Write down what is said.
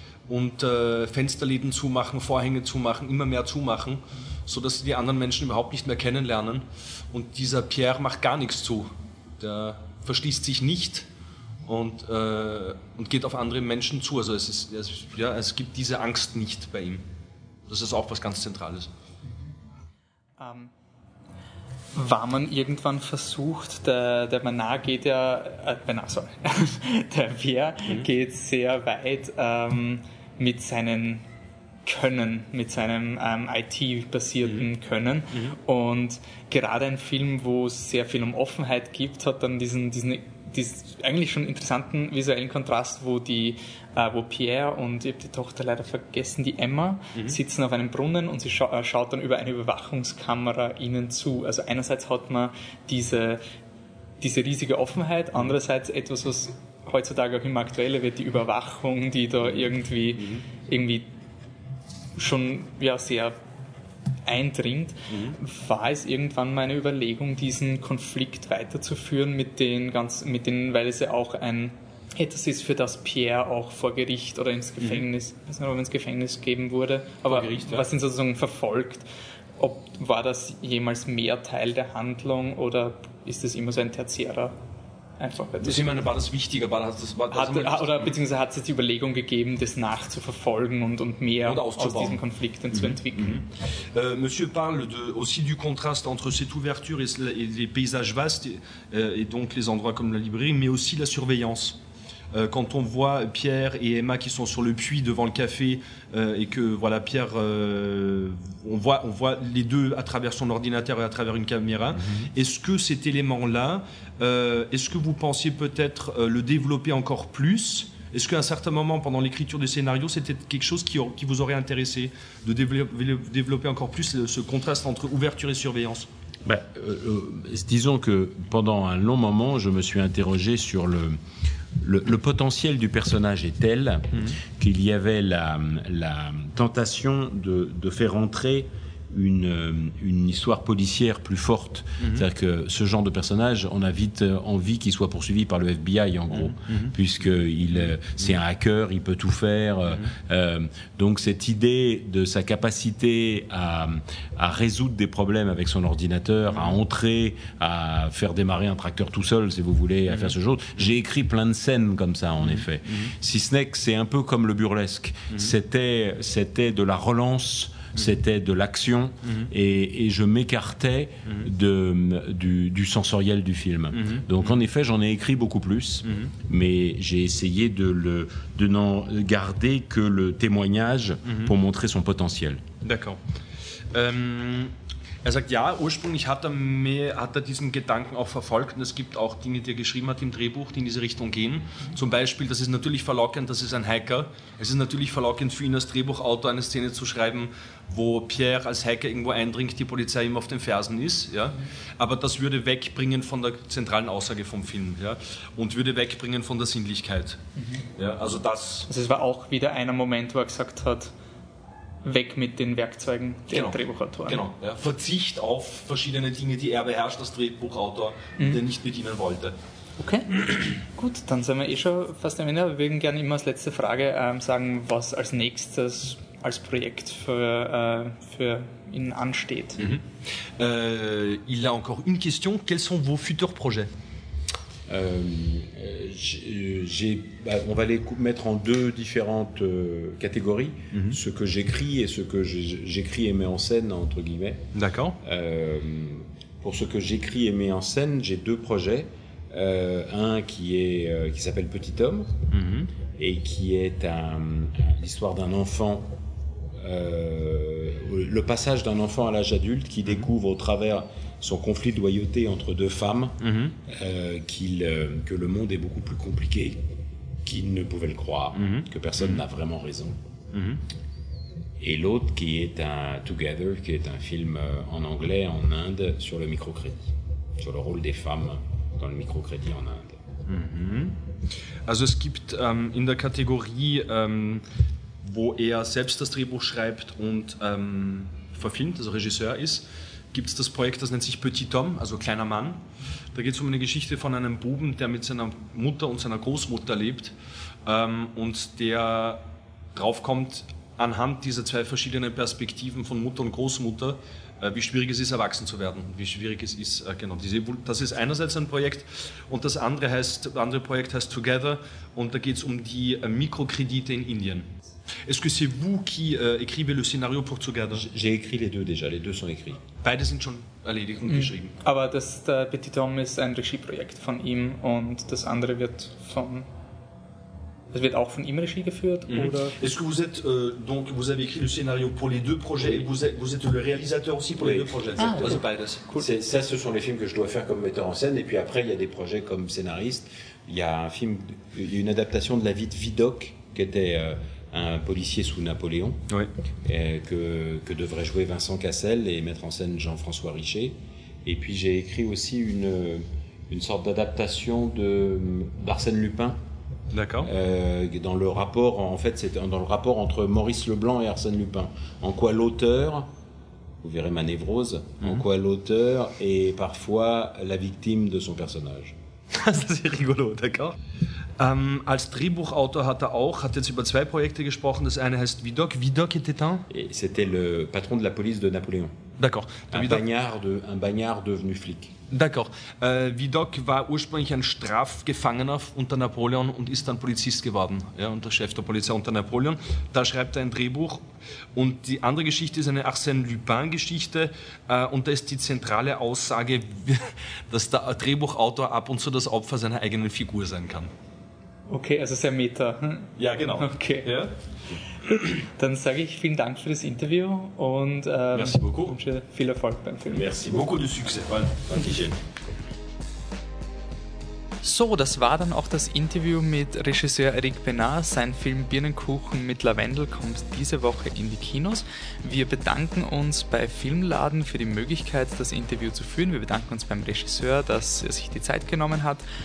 und äh, Fensterläden zumachen, Vorhänge zumachen, immer mehr zumachen sodass sie die anderen Menschen überhaupt nicht mehr kennenlernen. Und dieser Pierre macht gar nichts zu. Der verschließt sich nicht und, äh, und geht auf andere Menschen zu. Also es, ist, es, ja, es gibt diese Angst nicht bei ihm. Das ist auch was ganz Zentrales. Ähm, war man irgendwann versucht, der, der Manar geht ja, äh, Manar, sorry, der Pierre mhm. geht sehr weit ähm, mit seinen können, mit seinem ähm, IT-basierten mhm. Können. Mhm. Und gerade ein Film, wo es sehr viel um Offenheit gibt, hat dann diesen, diesen, diesen eigentlich schon interessanten visuellen Kontrast, wo die, äh, wo Pierre und ich habe die Tochter leider vergessen, die Emma, mhm. sitzen auf einem Brunnen und sie scha äh, schaut dann über eine Überwachungskamera ihnen zu. Also einerseits hat man diese, diese riesige Offenheit, andererseits etwas, was heutzutage auch immer aktueller wird, die Überwachung, die da irgendwie, mhm. irgendwie schon ja, sehr eindringt, mhm. war es irgendwann meine Überlegung, diesen Konflikt weiterzuführen mit den ganz, mit den, weil es ja auch ein etwas ist, für das Pierre auch vor Gericht oder ins mhm. Gefängnis, mhm. weiß nicht, ob ins Gefängnis geben wurde, aber Gericht, ja. was ihn sozusagen verfolgt. Ob war das jemals mehr Teil der Handlung oder ist es immer so ein tertiärer einfach. Das ich meine, war das wichtiger? War das, das, war, das hat, oder beziehungsweise hat es die Überlegung gegeben, das nachzuverfolgen und, und mehr aus diesen Konflikten mhm. zu entwickeln? Mhm. Euh, Monsieur parle de, aussi du contraste entre cette ouverture et, et les paysages vastes et, euh, et donc les endroits comme la librairie, mais aussi la surveillance. Euh, quand on voit Pierre et Emma qui sont sur le puits devant le café euh, et que voilà Pierre, euh, on voit on voit les deux à travers son ordinateur et à travers une caméra. Mhm. Est-ce que cet élément-là, est-ce que vous pensiez peut-être le développer encore plus? Est-ce qu'à un certain moment, pendant l'écriture du scénario, c'était quelque chose qui, qui, vous aurait intéressé de développer, développer encore plus ce contraste entre ouverture et surveillance? Ben, Disons que pendant un long moment, je me suis interrogé sur le, le, potentiel du personnage est tel mhm. qu'il y avait la, tentation de, de faire entrer une, euh, une histoire policière plus forte. Mhm. C'est-à-dire que ce genre de personnage, on a vite euh, envie qu'il soit poursuivi par le FBI, en gros, mhm. Mhm. puisque il, euh, c'est un hacker, il peut tout faire. donc cette idée de sa capacité à, à, résoudre des problèmes avec son ordinateur, à entrer, à faire démarrer un tracteur tout seul, si vous voulez, à faire ce genre. J'ai écrit plein de scènes comme ça, en effet. Si ce n'est que c'est un peu comme le burlesque. C'était, c'était de la relance c'était de l'action et, et je m'écartais de, du, du sensoriel du film. Donc en effet, j'en ai écrit beaucoup plus, mais j'ai essayé de, le, de n'en garder que le témoignage pour montrer son potentiel. D'accord. Ähm, er sagt, ja, ursprünglich hat er, mehr, hat er diesen Gedanken auch verfolgt und es gibt auch Dinge, die er geschrieben hat im Drehbuch, die in diese Richtung gehen. Zum Beispiel, das ist natürlich verlockend, das ist ein Hacker. Es ist natürlich verlockend für ihn als Drehbuchautor eine Szene zu schreiben, wo Pierre als Hacker irgendwo eindringt, die Polizei ihm auf den Fersen ist. Ja? Aber das würde wegbringen von der zentralen Aussage vom Film ja? und würde wegbringen von der Sinnlichkeit. Ja, also das. Also es war auch wieder einer Moment, wo er gesagt hat, weg mit den Werkzeugen der Genau. Drehbuchautoren. Genau. Ja, Verzicht auf verschiedene Dinge, die er beherrscht als Drehbuchautor, und er nicht bedienen wollte. Okay, gut, dann sind wir eh schon fast am Ende. Wir würden gerne immer als letzte Frage ähm, sagen, was als nächstes als Projekt für, äh, für ihn ansteht. Euh, il a encore une question. Quels sont vos futurs projets j'ai, j'ai- bah, on va les mettre en deux différentes euh, catégories, ce que j'écris et ce que j'écris et mets en scène, entre guillemets. D'accord. Euh, pour ce que j'écris et mets en scène, j'ai deux projets. Euh, un qui est euh, qui s'appelle Petit Homme et qui est un- l'histoire d'un enfant, euh, le passage d'un enfant à l'âge adulte qui découvre au travers son conflit de loyauté entre deux femmes euh, qu'il, euh, que le monde est beaucoup plus compliqué qu'il ne pouvait le croire, que personne n'a vraiment raison. Et l'autre qui est un Together, qui est un film euh, en anglais en Inde sur le microcrédit, sur le rôle des femmes dans le microcrédit en Inde. Also es gibt ähm, in der Kategorie, ähm, wo er selbst das Drehbuch schreibt und ähm, verfilmt, also Regisseur ist, gibt es das Projekt, das nennt sich Petit Homme, also kleiner Mann. Da geht es um eine Geschichte von einem Buben, der mit seiner Mutter und seiner Großmutter lebt ähm, und der draufkommt, anhand dieser zwei verschiedenen Perspektiven von Mutter und Großmutter, wie schwierig es ist, erwachsen zu werden. Wie schwierig es ist, äh, genau. Diese, das ist einerseits ein Projekt und das andere, heißt, das andere Projekt heißt Together und da geht es um die äh, Mikrokredite in Indien. Est-ce que c'est vous qui euh, écrivez le scénario pour Together J'ai écrit les deux déjà, les deux sont écrits. Beide sind schon erledigt und geschrieben. Aber das der Petit Homme ist ein Regieprojekt von ihm und das andere wird von. Es wird auch von ihm Regie geführt oder? Est-ce que vous êtes euh, donc vous avez écrit le scénario pour les deux projets et vous êtes, vous êtes le réalisateur aussi pour les deux projets? Ah, Also ok. beides. C'est- Ça, ce sont les films que je dois faire comme metteur en scène. Et puis après, il y a des projets comme scénariste. Il y a un film, il y a une adaptation de la vie de Vidocq, qui était euh, un policier sous Napoléon, Ouais. euh, que, que devrait jouer Vincent Cassel et mettre en scène Jean-François Richer. Et puis j'ai écrit aussi une, une sorte d'adaptation de d'Arsène Lupin. D'accord. Euh, dans le rapport, en fait, c'est dans le rapport entre Maurice Leblanc et Arsène Lupin. En quoi l'auteur, vous verrez ma névrose, en quoi l'auteur est parfois la victime de son personnage. Ist rigolo, d'accord. Ähm, als Drehbuchautor hat er auch, hat jetzt über zwei Projekte gesprochen. Das eine heißt Vidocq. Vidocq était un? C'était le patron de la police de Napoléon. D'accord. Un bagnard, de, un bagnard devenu flic. D'accord. Äh, Vidocq war ursprünglich ein Strafgefangener unter Napoleon und ist dann Polizist geworden. Ja, und der Chef der Polizei unter Napoleon. Da schreibt er ein Drehbuch. Und die andere Geschichte ist eine Arsène Lupin-Geschichte. Äh, und da ist die zentrale Aussage, dass der Drehbuchautor ab und zu das Opfer seiner eigenen Figur sein kann. Okay, also sehr meta. Hm. Ja, genau. Okay. Ja? Dann sage ich vielen Dank für das Interview und ähm, Merci beaucoup. wünsche viel Erfolg beim Film. Merci Beaucoup de succès. Dankeschön. So, das war dann auch das Interview mit Regisseur Eric Benar. Sein Film Birnenkuchen mit Lavendel kommt diese Woche in die Kinos. Wir bedanken uns bei Filmladen für die Möglichkeit, das Interview zu führen. Wir bedanken uns beim Regisseur, dass er sich die Zeit genommen hat.